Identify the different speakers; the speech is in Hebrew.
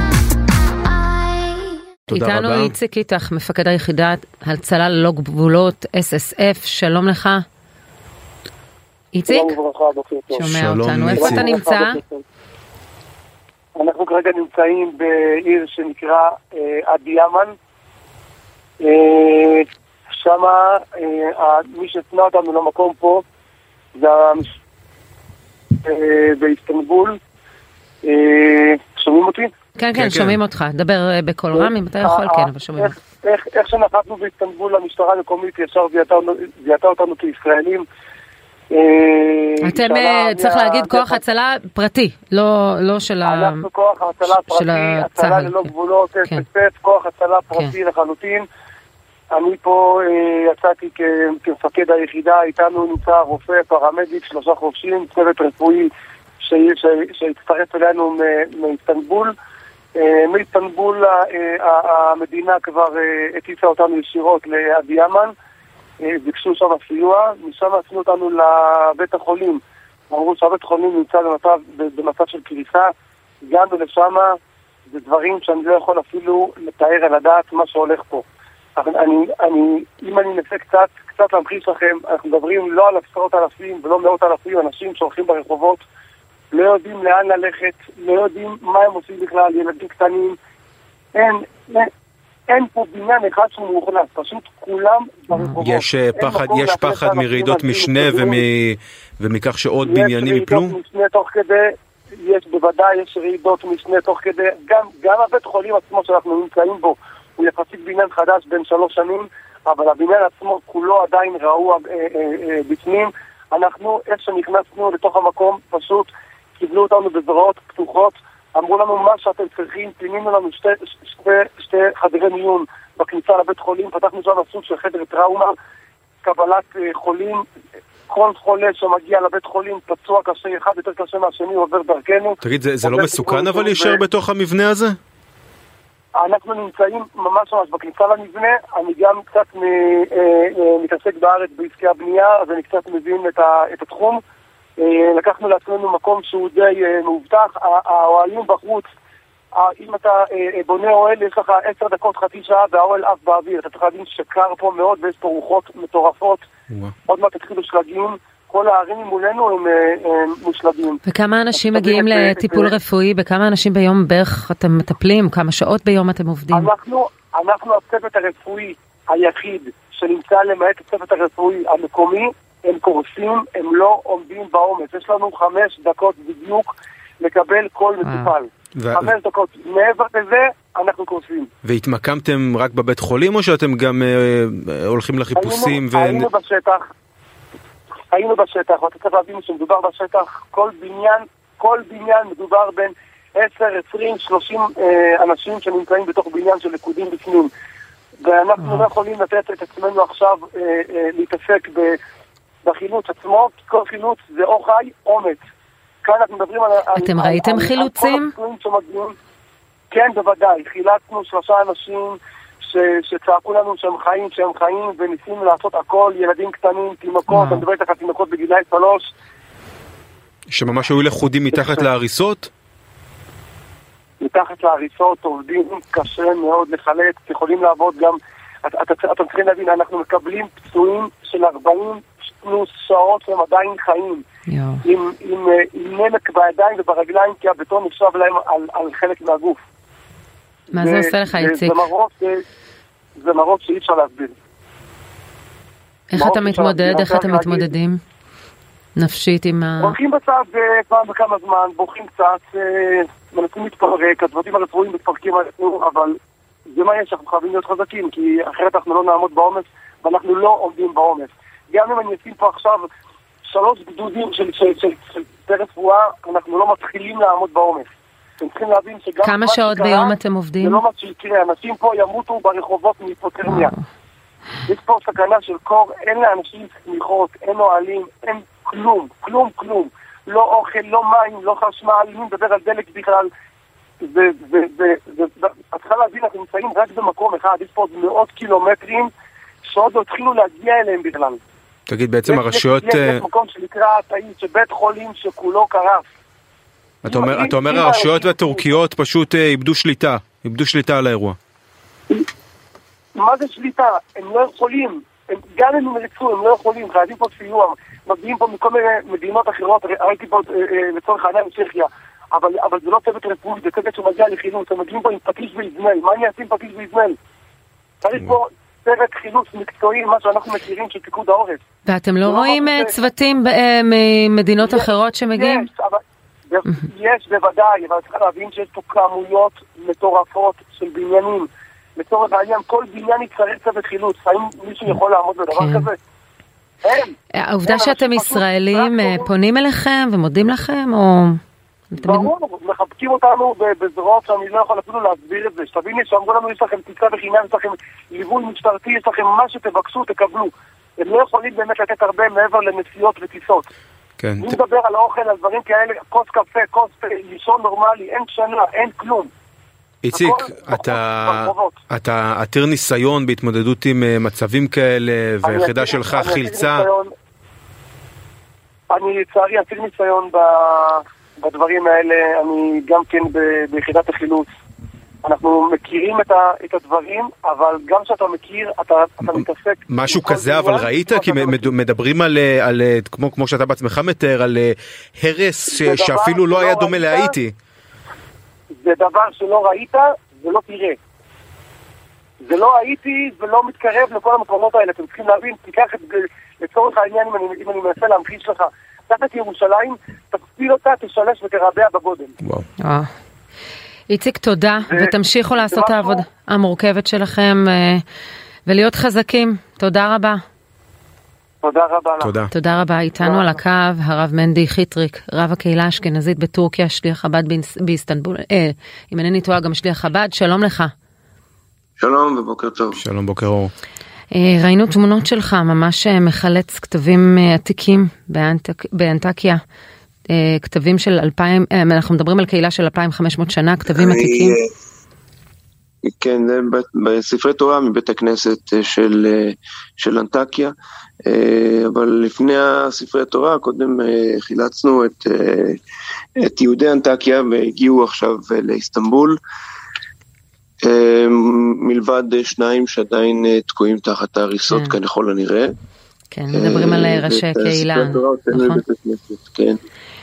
Speaker 1: איתנו
Speaker 2: רבה.
Speaker 1: איציק איתך, מפקד היחידת הצלה ללא גבולות, SSF, שלום לך. איציק? שומע אותנו, איפה. אתה נמצא?
Speaker 3: אנחנו כרגע נמצאים בעיר שנקרא אה, עדי ימן. אה, שמה, אה, מי שהפנה אותנו למקום פה זה באיסטנבול. אה, שומעים אותי?
Speaker 1: כן,
Speaker 2: כן.
Speaker 1: כן, שומעים אותך. דבר אה, בקול רם אם אתה יכול,
Speaker 3: אה,
Speaker 1: כן,
Speaker 3: אה,
Speaker 1: אבל שומעים אותך.
Speaker 3: איך- שנחתנו באיסטנבול, המשטרה המקומית ישר זיהתה אותנו- כישראלים.
Speaker 1: אתם, צריך להגיד, כוח הצלה פרטי, לא לא של ה...
Speaker 3: אנחנו כוח הצלה
Speaker 1: של
Speaker 3: פרטי, הצלה
Speaker 1: הצה"ל,
Speaker 3: ללא
Speaker 1: כן.
Speaker 3: גבולות,
Speaker 1: כן.
Speaker 3: אפס כוח הצלה פרטי לחלוטין. אני פה יצאתי כמפקד היחידה, איתנו נמצא רופא, פרמדיק, שלושה חובשים, צוות רפואי שהצטרף אלינו מאיסטנבול. אה, מאיסטנבול אה, המדינה כבר אה, הטיסה אותנו ישירות אה, ביקשו שם סיוע, משם עשינו אותנו לבית החולים. אמרו שהבית חולים נמצא במצב, במצב של קריסה, הגענו לשם, זה דברים שאני לא יכול אפילו לתאר על הדעת מה שהולך פה. אבל אני, אני, אם אני אנסה קצת, קצת להמחיש לכם, אנחנו מדברים לא על עשרות אלפים ולא מאות אלפים, אנשים שהולכים ברחובות, לא יודעים לאן ללכת, לא יודעים מה הם עושים בכלל, ילדים קטנים, אין, אין, אין פה בניין אחד שהוא מאוכלס, פשוט כולם ברחובות.
Speaker 2: יש אה, פחד, יש פחד מרעידות משנה. ומ- ומכך שעוד
Speaker 3: יש
Speaker 2: בניינים
Speaker 3: רעידות
Speaker 2: יפלו?
Speaker 3: משנה תוך כדי, יש בוודאי, יש רעידות משנה תוך כדי, גם, גם הבית חולים עצמו שאנחנו נמצאים בו, הוא יחסית בניין חדש בין שלוש שנים, אבל הבניין עצמו כולו עדיין רעוע אה, אה, אה, בפנים. אנחנו, איך שנכנסנו לתוך המקום, פשוט קיבלו אותנו בזרועות פתוחות, אמרו לנו מה שאתם צריכים, פינינו לנו שתי, שתי, שתי חדרי מיון בכניסה לבית חולים, פתחנו שם סוג של חדר טראומה, קבלת אה, חולים, כל חולה שמגיע לבית חולים פצוע קשה, אחד יותר קשה מהשני, עובר דרכנו.
Speaker 2: תגיד, זה- זה לא מסוכן אבל
Speaker 3: ו-
Speaker 2: להישאר בתוך המבנה הזה?
Speaker 3: אנחנו נמצאים ממש ממש בכניסה למבנה, אני גם קצת אה, אה, מתעסק בארץ בעסקי הבנייה, אז אני קצת מבין את, ה, את התחום. אה, לקחנו לעצמנו מקום שהוא די אה, מאובטח, האוהלים בחוץ, אם אתה אה, בונה אוהל, יש לך עשר דקות, חצי שעה, והאוהל עף באוויר. אתה צריך להבין שקר פה מאוד ויש פה רוחות מטורפות. עוד מעט התחילו שלגים, כל הערים מולנו הם, הם מושלגים.
Speaker 1: וכמה אנשים מגיעים לטיפול
Speaker 3: את-
Speaker 1: רפואי? בכמה אנשים ביום בערך אתם מטפלים? כמה שעות ביום אתם עובדים?
Speaker 3: אנחנו, אנחנו הצוות הרפואי היחיד שנמצא למעט הצוות הרפואי המקומי, הם קורסים, הם לא עומדים בעומס. יש לנו חמש דקות בדיוק לקבל כל מטופל.
Speaker 2: ו-
Speaker 3: חמש דקות. מעבר לזה, אנחנו קורסים.
Speaker 2: והתמקמתם רק בבית חולים או שאתם גם אה, אה, הולכים לחיפושים?
Speaker 3: היינו,
Speaker 2: ו-
Speaker 3: היינו בשטח, היינו בשטח, ואתה צריך להבין שמדובר בשטח, כל בניין, כל בניין מדובר בין 10, 20, 30 אה, אנשים שנמצאים בתוך בניין של לכודים בפנים. ואנחנו לא יכולים לתת את עצמנו עכשיו אה, אה, להתעסק ב- בחילוץ עצמו, כי כל חילוץ זה או חי או מת. כאן אנחנו מדברים על... על-
Speaker 1: אתם
Speaker 3: על-
Speaker 1: ראיתם
Speaker 3: על- על
Speaker 1: חילוצים?
Speaker 3: שמגיעים. כן, בוודאי. חילצנו שלושה אנשים ש, שצעקו לנו שהם חיים, שהם חיים, וניסינו לעשות הכל, ילדים קטנים, תינוקות. אני מדבר איתך על תינוקות בגילאי שלוש.
Speaker 2: שממש היו לכודים מתחת להריסות?
Speaker 3: מתחת להריסות עובדים קשה מאוד לחלץ, יכולים לעבוד גם, את- את- את- אתם צריכים להבין, אנחנו מקבלים פצועים של 40 פלוס שעות שהם עדיין חיים,
Speaker 1: יואו.
Speaker 3: עם, עם, אה, עם נמק בידיים וברגליים, כי הבטון נחשב להם על, על חלק מהגוף.
Speaker 1: מה זה עושה לך, איציק?
Speaker 3: זה מראות, אה, זה מראות שאי אפשר להסביר.
Speaker 1: איך אתה מתמודד? איך אתם מתמודדים? נפשית עם ה...
Speaker 3: הולכים בצד אה, פעם בכמה זמן, בורחים קצת, מנסים להתפרק, הצוותים הרפואיים מתפרקים עלינו, אבל זה מה יש, אנחנו חייבים להיות חזקים, כי אחרת אנחנו לא נעמוד בעומס, ואנחנו לא עומדים בעומס. גם אם אני אשים פה עכשיו שלוש גדודים של, צוותי רפואה, אנחנו לא מתחילים לעמוד בעומס. אתם צריכים להבין שגם
Speaker 1: כמה
Speaker 3: מה
Speaker 1: שעות
Speaker 3: שקרה,
Speaker 1: ביום אתם
Speaker 3: זה
Speaker 1: עובדים?
Speaker 3: לא מה שיקרה, אנשים פה ימותו ברחובות מהיפותרמיה. יש פה סכנה של קור, אין לאנשים צמיחות, אין אוהלים, אין כלום, כלום, כלום. לא אוכל, לא מים, לא חשמל, מי מדבר על דלק בכלל. זה, זה, זה, זה, זה, את צריכה להבין, אנחנו נמצאים רק במקום אחד, יש פה עוד מאות קילומטרים שעוד לא התחילו להגיע אליהם בכלל.
Speaker 2: תגיד, בעצם
Speaker 3: יש-
Speaker 2: הרשויות...
Speaker 3: יש,
Speaker 2: אה,
Speaker 3: יש מקום שנקרא תאית, שבית חולים שכולו קרס.
Speaker 2: אתה אומר, אתה אומר הרשויות הטורקיות פשוט אה, איבדו שליטה, איבדו שליטה על האירוע.
Speaker 3: מה זה שליטה? הם לא יכולים, הם, גם אם הם ירצו, הם לא יכולים, חייבים פה סיוע, מגיעים פה מכל מיני מדינות אחרות, ראיתי פה אה, אה, לצורך העניין צ'כיה, אבל, אבל זה לא צוות רפואי, זה צוות שמגיע לחילוץ, הם מגיעים פה עם פטיש ואיזמל, מה אני אעשה עם פטיש ואיזמל? צריך פה צוות חילוץ מקצועי, מה שאנחנו מכירים של פיקוד העורף.
Speaker 1: ואתם לא
Speaker 3: לא
Speaker 1: רואים אה, צוותים אה, ממדינות אחרות שמגיעים?
Speaker 3: יש, אבל... יש בוודאי, אבל צריך להבין שיש פה כמויות מטורפות של בניינים. לצורך העניין, כל בניין יצטרך צוות חילוץ. האם מישהו יכול לעמוד בדבר
Speaker 1: כן.
Speaker 3: כזה? אין.
Speaker 1: העובדה שאתם ישראלים אה, פונים אליכם ומודים לכם, או...
Speaker 3: ברור, מחבקים אותנו בזרועות שאני לא יכול אפילו להסביר את זה. שתביני שאמרו לנו, יש לכם טיסה בחינם, יש לכם ליווי משטרתי, יש לכם מה שתבקשו, תקבלו. הם לא יכולים באמת לתת הרבה מעבר לנסיעות וטיסות.
Speaker 2: כן. ת-
Speaker 3: מדבר על אוכל, על דברים כאלה, כוס קפה, כוס לישון נורמלי, אין שנה, אין כלום.
Speaker 2: איציק, אתה, עתיר ניסיון בהתמודדות עם אה, מצבים כאלה,
Speaker 3: אני
Speaker 2: והיחידה שלך
Speaker 3: אני
Speaker 2: חילצה.
Speaker 3: אני לצערי עתיר ניסיון ב- בדברים האלה, אני גם כן ב- ביחידת החילוץ. אנחנו מכירים את, ה, את הדברים, אבל גם כשאתה מכיר, אתה, אתה מתעסק...
Speaker 2: משהו כזה אבל ראית? כי מד-. מדברים על, על כמו, כמו שאתה בעצמך מתאר, על אה, הרס ש- שאפילו לא היה דומה? להאיטי.
Speaker 3: זה דבר שלא ראית ולא תראה. זה לא הייתי ולא מתקרב לכל המקומות האלה, אתם צריכים להבין, תיקח את זה לצורך העניין, אם אני, אם אני מנסה להמחיש לך, קח את ירושלים, תכפיל אותה, תשלש ותרבע בגודל.
Speaker 2: וואו.
Speaker 1: אה. איציק, תודה, ותמשיכו לעשות את העבודה המורכבת שלכם אה, ולהיות חזקים. תודה רבה.
Speaker 3: תודה רבה לך.
Speaker 2: תודה.
Speaker 1: תודה רבה. איתנו
Speaker 3: תודה.
Speaker 1: על הקו הרב מנדי חיטריק, רב הקהילה האשכנזית בטורקיה, שליח חב"ד באיס- באיסטנבול, אה, אם אינני טועה גם שליח חב"ד, שלום לך.
Speaker 4: שלום ובוקר טוב.
Speaker 2: שלום, בוקר אור.
Speaker 1: אה, ראינו תמונות שלך ממש אה, מחלץ כתבים אה, עתיקים באנטק, באנטקיה. כתבים של 2,000, אה, אנחנו מדברים על קהילה של 2,500 שנה, כתבים
Speaker 4: אני,
Speaker 1: עתיקים.
Speaker 4: כן, בספרי תורה מבית הכנסת של, של אנטקיה, אבל לפני הספרי תורה, קודם חילצנו את, את יהודי אנטקיה והגיעו עכשיו לאיסטנבול. אה, מלבד אה, שניים שעדיין אה, תקועים תחת ההריסות
Speaker 1: כן.
Speaker 4: ככל הנראה.
Speaker 1: כן, מדברים על אה, ראשי קהילה, נכון?
Speaker 4: כן.